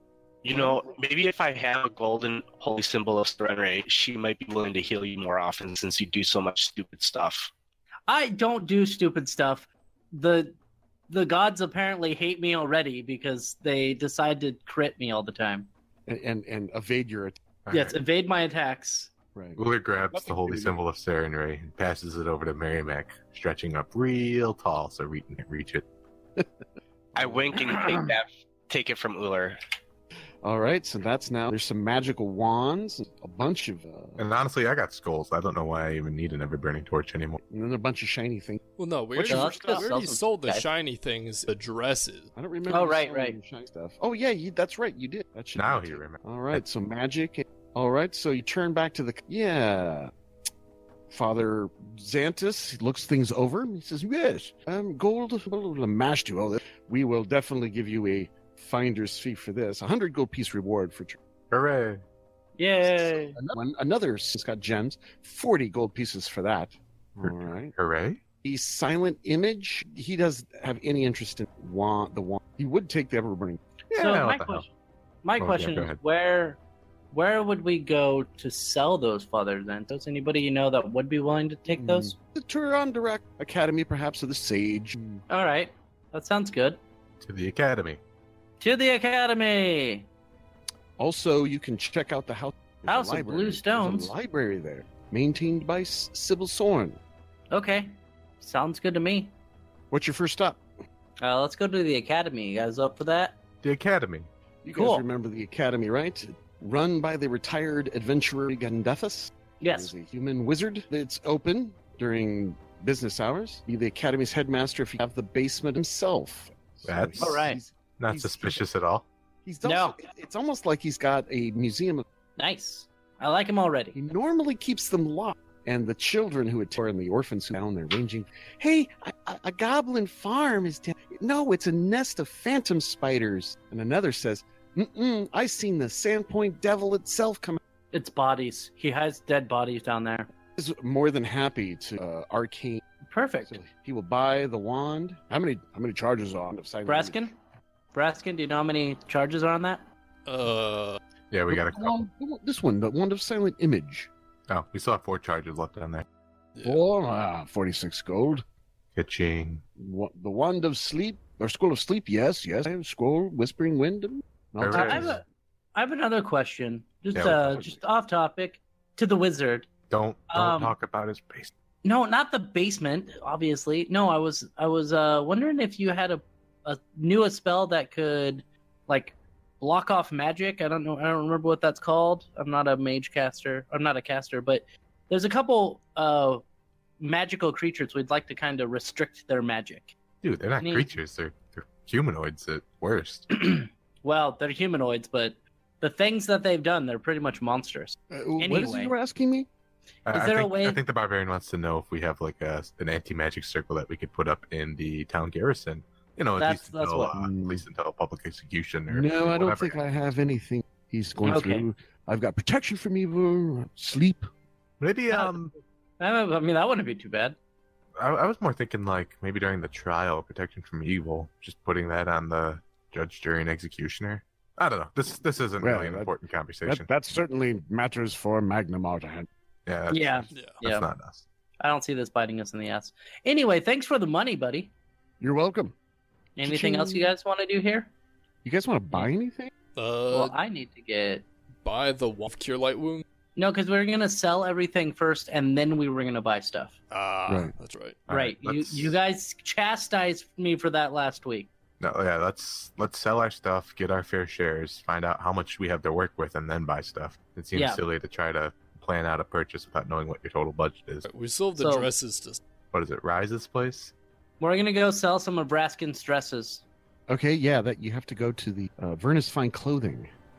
You know, maybe if I have a golden holy symbol of surrender, she might be willing to heal you more often since you do so much stupid stuff. I don't do stupid stuff. The the gods apparently hate me already because they decide to crit me all the time. And and, and evade your attack. All Yes, right. evade my attacks. Right. Uller grabs the holy symbol of Serenray and passes it over to Merrimack, stretching up real tall so Reeton can reach it. I wink and take that, take it from Uller. All right. So that's now. There's some magical wands, a bunch of, uh, and And honestly, I got skulls. I don't know why I even need an ever burning torch anymore. then a bunch of shiny things. Well, no, we What's already, your first stuff? we already Sells- sold the okay. shiny things, the dresses. I don't remember. Oh, you right, selling right. your Shiny stuff. Oh yeah, you, that's right. You did. That should Now be he taken. remembers. All right, so magic. All right, so you turn back to the yeah. Father Xantus looks things over. and He says, "Yes, um, gold, blah, blah, blah, mashed you. Oh, we will definitely give you a finder's fee for this. A hundred gold piece reward for tr- Hooray! Yay! another one. Another has got gems. Forty gold pieces for that. Hmm. All right. Hooray! The silent image. He does have any interest in want the want. He would take the everburning. Yeah, so what my the hell. question, my Oh, yeah, question go is ahead. where where would we go to sell those fathers then? Does anybody you know that would be willing to take those? The Turandarak Academy, perhaps, of the Sage. Mm-hmm. All right, that sounds good. to the academy. To the academy. Also, you can check out the house. there's a House of library. Blue There's a Stones. library there, maintained by S- Sybil Sorn. Okay, sounds good to me. What's your first stop? Uh, let's go to the academy. You guys up for that? The academy. You Cool. guys remember the academy, right? Run by the retired adventurer Gandalfus. Yes. He's a human wizard. It's open during business hours. Be the academy's headmaster if you have the basement himself. So That's- he's- All right. He's, Not He's- suspicious at all. he's No. also- It's almost like he's got a museum. of- Nice. I like him He already. normally keeps them locked. And the children who attend and the orphans who down there ranging. Hey, a, a- a goblin farm is down. No, it's a nest of phantom spiders. And another says, Mm-mm, I seen the Sandpoint Devil itself come It's bodies. He has dead bodies down there. is more than happy to uh, arcane. Perfect. So he will buy the wand. How many? How many charges on? Braskin? Braskin, do you know how many charges are on that? Uh, Yeah, we got a couple. this one, the wand of silent image. Oh, we still have four charges left on there. yeah. Four, ah, forty-six gold. Kitching. Wa- The wand of sleep or scroll of sleep. Yes, yes. I have scroll, whispering wind. and all Alright. I types. I have, a, I have another question. Just Yeah, uh, we- just off topic to the wizard. Don't don't Um, talk about his base. No, not the basement, obviously. No, I was I was uh, wondering if you had a, a knew a spell that could like block off magic. I don't know. I don't remember what that's called. I'm not a mage caster. I'm not a caster, but there's a couple uh, magical creatures we'd like to kind of restrict their magic. Dude, they're not Neat. creatures. They're, they're humanoids at worst. well, they're humanoids, but the things that they've done, they're pretty much monsters. Uh, what is it Anyway. you were asking me? I- Is I there a think, way- I think the barbarian wants to know if we have like a an anti magic circle that we could put up in the town garrison. You know, at That's- least that's until what- uh, at least until public execution. Or Mm. No, I don't whatever. think I have anything. He's going Okay. through. I've got protection from evil, sleep. Maybe Uh, um, I don't- I mean, that wouldn't be too bad. I, I was more thinking like maybe during the trial, protection from evil, just putting that on the judge, jury, and executioner. I don't know. This this isn't Well, really an that- important conversation. certainly matters for Magnum Artahan. yeah, that's, Yeah, that's, yeah. yeah. not us. I don't see this biting us in the ass. Anyway, thanks for the money, buddy. You're welcome. Anything else you guys want to do here? You guys want to buy anything? Uh, well, I need to get buy the one cure light wound. no, because we're gonna sell everything first, and then we were gonna buy stuff. Ah, Right. that's right. All right? you let's- you guys chastised me for that last week. No, yeah. Let's let's sell our stuff, get our fair shares, find out how much we have to work with, and then buy stuff. It seems Yeah. silly to try to plan out a purchase without knowing what your total budget is. Right, We still have the So- dresses to. What is it? Rise's place? We're gonna go sell some of Braskin's dresses. Okay, yeah, that you have to go to the uh, Vernus Fine Clothing.